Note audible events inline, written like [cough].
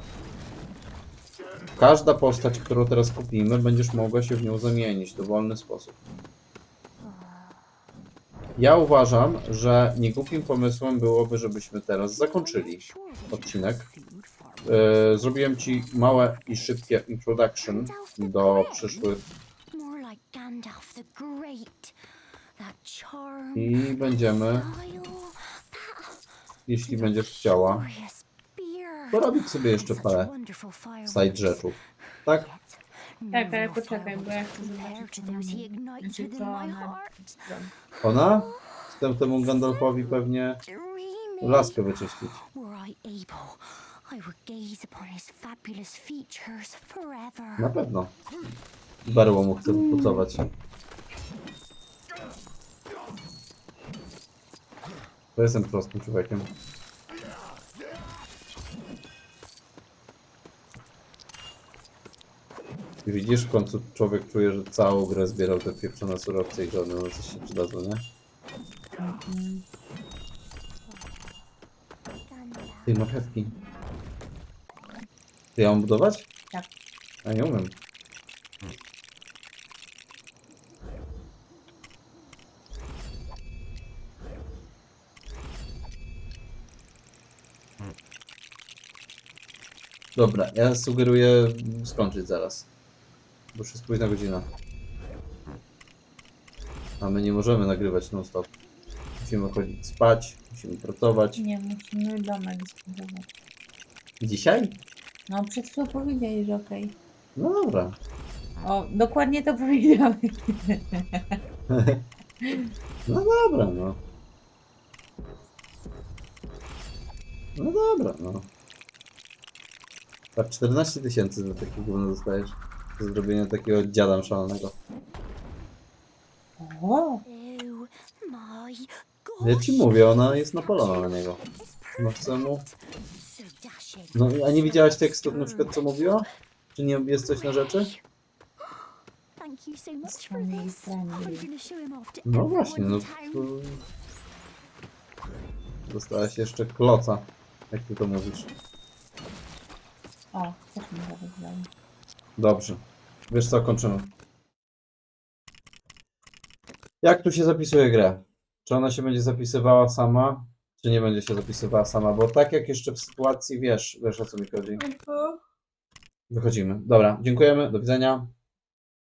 Każda postać, którą teraz kupimy, będziesz mogła się w nią zamienić w dowolny sposób. Ja uważam, że niegłupim pomysłem byłoby, żebyśmy teraz zakończyli odcinek. E, Zrobiłem Ci małe i szybkie introduction do przyszłych i będziemy, jeśli będziesz chciała, porobić sobie jeszcze parę side rzeczów. Tak? Tak, ale poczekaj, bo ja chcę zobaczyć, co ona- ona? Chcę temu Gandalfowi pewnie laskę wyczyścić. Na pewno. Berło mu chce wypucować. To jestem prostym człowiekiem. I widzisz, w końcu człowiek czuje, że całą grę zbierał te pieprzone surowce i żadne one coś się przydadzą, nie? Mm, Ty, marchewki. Ty, ja mam budować? Tak. A nie umiem. Dobra, ja sugeruję skończyć zaraz. Bo już jest późna godzina. A my nie możemy nagrywać non stop. Musimy chodzić spać, musimy pracować. Nie, musimy domek zbudować. Dzisiaj? No, przed chwilą powiedzieli, że okej. No dobra. O, dokładnie to powiedziałeś. [laughs] No dobra, no. No dobra, no. Tak, 14 tysięcy za takie gówno dostajesz. Za zrobienie takiego dziada szalonego. O, Ja ci mówię, ona jest napalona na niego. No chcę mu... No, a nie widziałaś tekstów na przykład co mówiła? Czy nie jest coś na rzeczy? Thank you so much for Family this. friendly. I'm gonna show him off to No właśnie, no. in town. to- Dostałaś jeszcze kloca, jak ty to mówisz. o, też mi Dobrze. Wiesz co, kończymy. Jak tu się zapisuje grę? Czy ona się będzie zapisywała sama, czy nie będzie się zapisywała sama? Bo tak jak jeszcze w sytuacji, wiesz, wiesz o co mi chodzi. Wychodzimy. Dobra, dziękujemy, do widzenia.